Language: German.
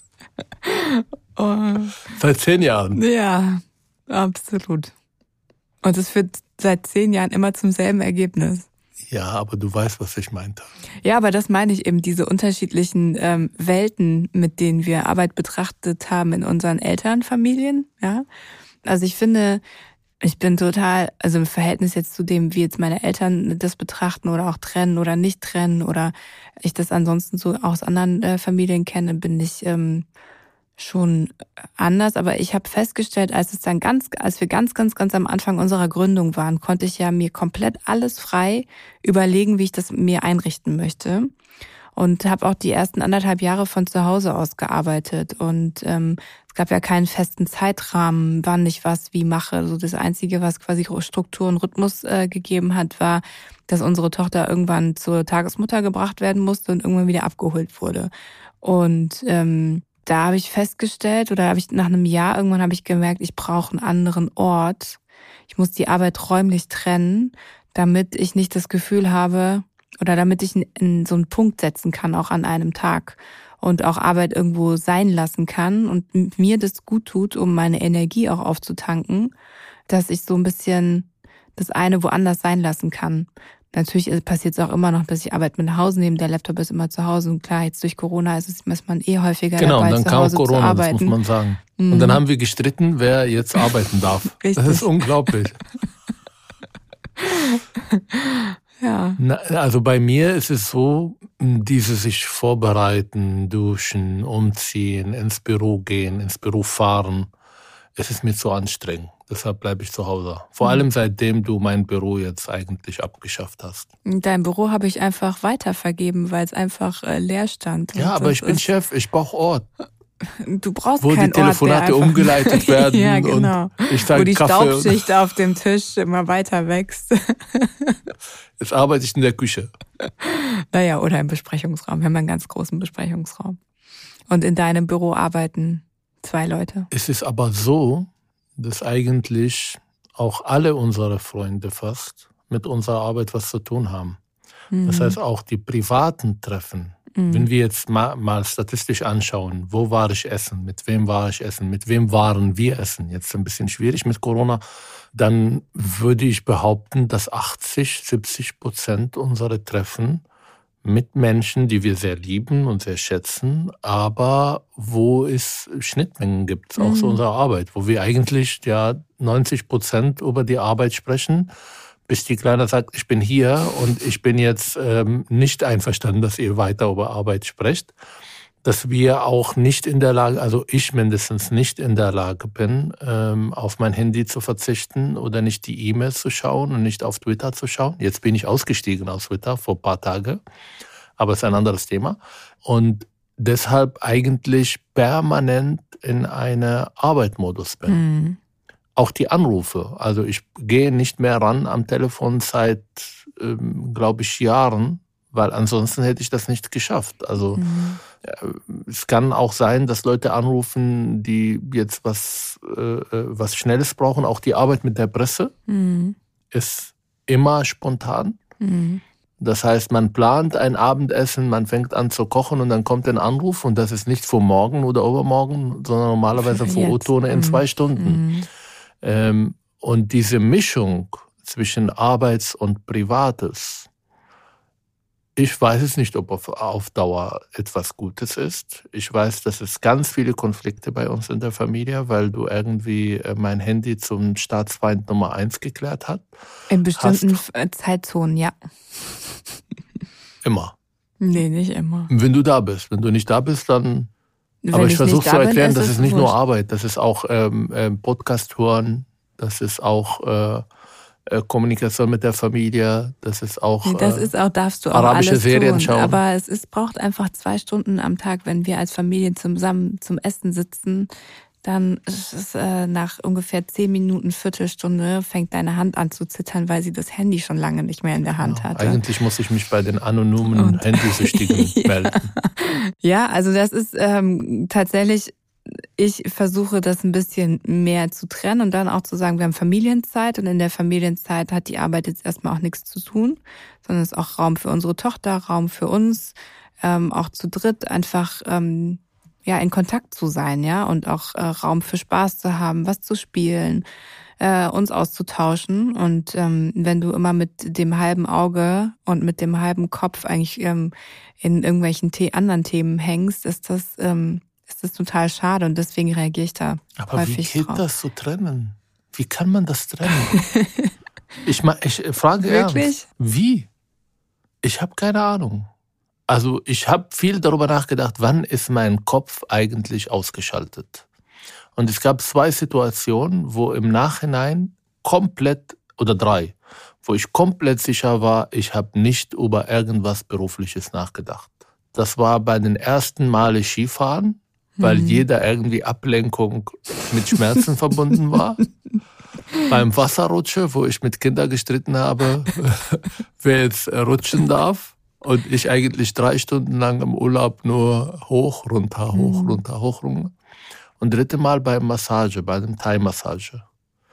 oh. Seit zehn Jahren. Ja, absolut. Und es führt seit zehn Jahren immer zum selben Ergebnis. Ja, aber du weißt, was ich meinte. Ja, aber das meine ich eben, diese unterschiedlichen ähm, Welten, mit denen wir Arbeit betrachtet haben in unseren Elternfamilien. Ja, also ich finde, ich bin total, also im Verhältnis jetzt zu dem, wie jetzt meine Eltern das betrachten oder auch trennen oder nicht trennen oder ich das ansonsten so aus anderen äh, Familien kenne, bin ich ähm, schon anders, aber ich habe festgestellt, als es dann ganz, als wir ganz, ganz, ganz am Anfang unserer Gründung waren, konnte ich ja mir komplett alles frei überlegen, wie ich das mir einrichten möchte und habe auch die ersten anderthalb Jahre von zu Hause aus gearbeitet und ähm, es gab ja keinen festen Zeitrahmen, wann ich was wie mache. Also das Einzige, was quasi Struktur und Rhythmus äh, gegeben hat, war, dass unsere Tochter irgendwann zur Tagesmutter gebracht werden musste und irgendwann wieder abgeholt wurde. Und ähm, da habe ich festgestellt oder habe ich nach einem Jahr irgendwann habe ich gemerkt, ich brauche einen anderen Ort. Ich muss die Arbeit räumlich trennen, damit ich nicht das Gefühl habe oder damit ich in so einen Punkt setzen kann, auch an einem Tag und auch Arbeit irgendwo sein lassen kann und mir das gut tut, um meine Energie auch aufzutanken, dass ich so ein bisschen das eine woanders sein lassen kann. Natürlich passiert es auch immer noch, dass ich Arbeit mit nach Hause nehme. Der Laptop ist immer zu Hause und klar, jetzt durch Corona ist es, ist man eh häufiger genau, dabei, dann zu kam Hause Corona, zu arbeiten. das muss man sagen. Mhm. Und dann haben wir gestritten, wer jetzt arbeiten darf. Richtig. Das ist unglaublich. ja. Na, also bei mir ist es so, diese sich vorbereiten, duschen, umziehen, ins Büro gehen, ins Büro fahren. Es ist mir zu anstrengend. Deshalb bleibe ich zu Hause. Vor Mhm. allem seitdem du mein Büro jetzt eigentlich abgeschafft hast. Dein Büro habe ich einfach weitervergeben, weil es einfach äh, leer stand. Ja, aber ich bin Chef, ich brauche Ort, Du brauchst wo die keinen Telefonate Ort, umgeleitet werden ja, genau. und ich Wo die Kaffee. Staubschicht auf dem Tisch immer weiter wächst. Jetzt arbeite ich in der Küche. naja, oder im Besprechungsraum. Wir haben einen ganz großen Besprechungsraum. Und in deinem Büro arbeiten zwei Leute. Es ist aber so, dass eigentlich auch alle unsere Freunde fast mit unserer Arbeit was zu tun haben. Das Mhm. heißt auch die privaten Treffen. Mhm. Wenn wir jetzt mal, mal statistisch anschauen, wo war ich essen, mit wem war ich essen, mit wem waren wir essen, jetzt ein bisschen schwierig mit Corona, dann würde ich behaupten, dass 80, 70 Prozent unserer Treffen mit Menschen, die wir sehr lieben und sehr schätzen, aber wo es Schnittmengen gibt, auch zu Mhm. unserer Arbeit, wo wir eigentlich ja 90 Prozent über die Arbeit sprechen, bis die Kleine sagt, ich bin hier und ich bin jetzt ähm, nicht einverstanden, dass ihr weiter über Arbeit sprecht, dass wir auch nicht in der Lage, also ich mindestens nicht in der Lage bin, ähm, auf mein Handy zu verzichten oder nicht die E-Mails zu schauen und nicht auf Twitter zu schauen. Jetzt bin ich ausgestiegen aus Twitter vor ein paar Tagen, aber es ist ein anderes Thema. Und deshalb eigentlich permanent in einer Arbeitmodus bin Mhm. Auch die Anrufe. Also ich gehe nicht mehr ran am Telefon seit, ähm, glaube ich, Jahren, weil ansonsten hätte ich das nicht geschafft. Also Mhm. es kann auch sein, dass Leute anrufen, die jetzt was, äh, äh, was Schnelles brauchen. Auch die Arbeit mit der Presse Mhm. ist immer spontan. Mhm. Das heißt, man plant ein Abendessen, man fängt an zu kochen und dann kommt ein Anruf und das ist nicht vor morgen oder übermorgen, sondern normalerweise vor. Otone in Mhm. zwei Stunden. Ähm, und diese Mischung zwischen Arbeits- und Privates, ich weiß es nicht, ob auf, auf Dauer etwas Gutes ist. Ich weiß, dass es ganz viele Konflikte bei uns in der Familie, weil du irgendwie äh, mein Handy zum Staatsfeind Nummer eins geklärt hast. In bestimmten äh, Zeitzonen, ja. Immer. Nee, nicht immer. Wenn du da bist. Wenn du nicht da bist, dann Aber ich nicht versuche zu bin, erklären, ist das ist nicht nur wurscht. Arbeit, das ist auch ähm, ähm, Podcast hören, das ist auch äh, äh, Kommunikation mit der Familie, das ist auch. Nee, das äh, ist auch, darfst du auch arabische alles Serien tun. schauen. Aber es ist, braucht einfach zwei Stunden am Tag, wenn wir als Familie zusammen zum Essen sitzen. Dann ist es äh, nach ungefähr zehn Minuten, Viertelstunde fängt deine Hand an zu zittern, weil sie das Handy schon lange nicht mehr in der Hand ja, hatte. Eigentlich muss ich mich bei den anonymen Und- Handysüchtigen Ja. melden. Ja, also das ist ähm, tatsächlich, ich versuche das ein bisschen mehr zu trennen und dann auch zu sagen, wir haben Familienzeit und in der Familienzeit hat die Arbeit jetzt erstmal auch nichts zu tun, sondern es ist auch Raum für unsere Tochter, Raum für uns, ähm, auch zu dritt einfach ähm, ja in Kontakt zu sein, ja, und auch äh, Raum für Spaß zu haben, was zu spielen, äh, uns auszutauschen. Und ähm, wenn du immer mit dem halben Auge und mit dem halben Kopf eigentlich ähm, in irgendwelchen The anderen Themen hängst, ist das, ähm, ist das total schade und deswegen reagiere ich da Aber wie häufig geht drauf. das zu trennen? Wie kann man das trennen? ich, ich frage Wirklich? ernst. Wie? Ich habe keine Ahnung. Also ich habe viel darüber nachgedacht, wann ist mein Kopf eigentlich ausgeschaltet. Und es gab zwei Situationen, wo im Nachhinein komplett, oder drei, wo ich komplett sicher war, ich habe nicht über irgendwas Berufliches nachgedacht. Das war bei den ersten Male Skifahren, weil mhm. jeder irgendwie Ablenkung mit Schmerzen verbunden war. Beim Wasserrutsche, wo ich mit Kindern gestritten habe, wer jetzt rutschen darf. Und ich eigentlich drei Stunden lang im Urlaub nur hoch, runter, hoch, mhm. runter, hoch, runter. Und dritte Mal beim Massage, bei dem Thai-Massage,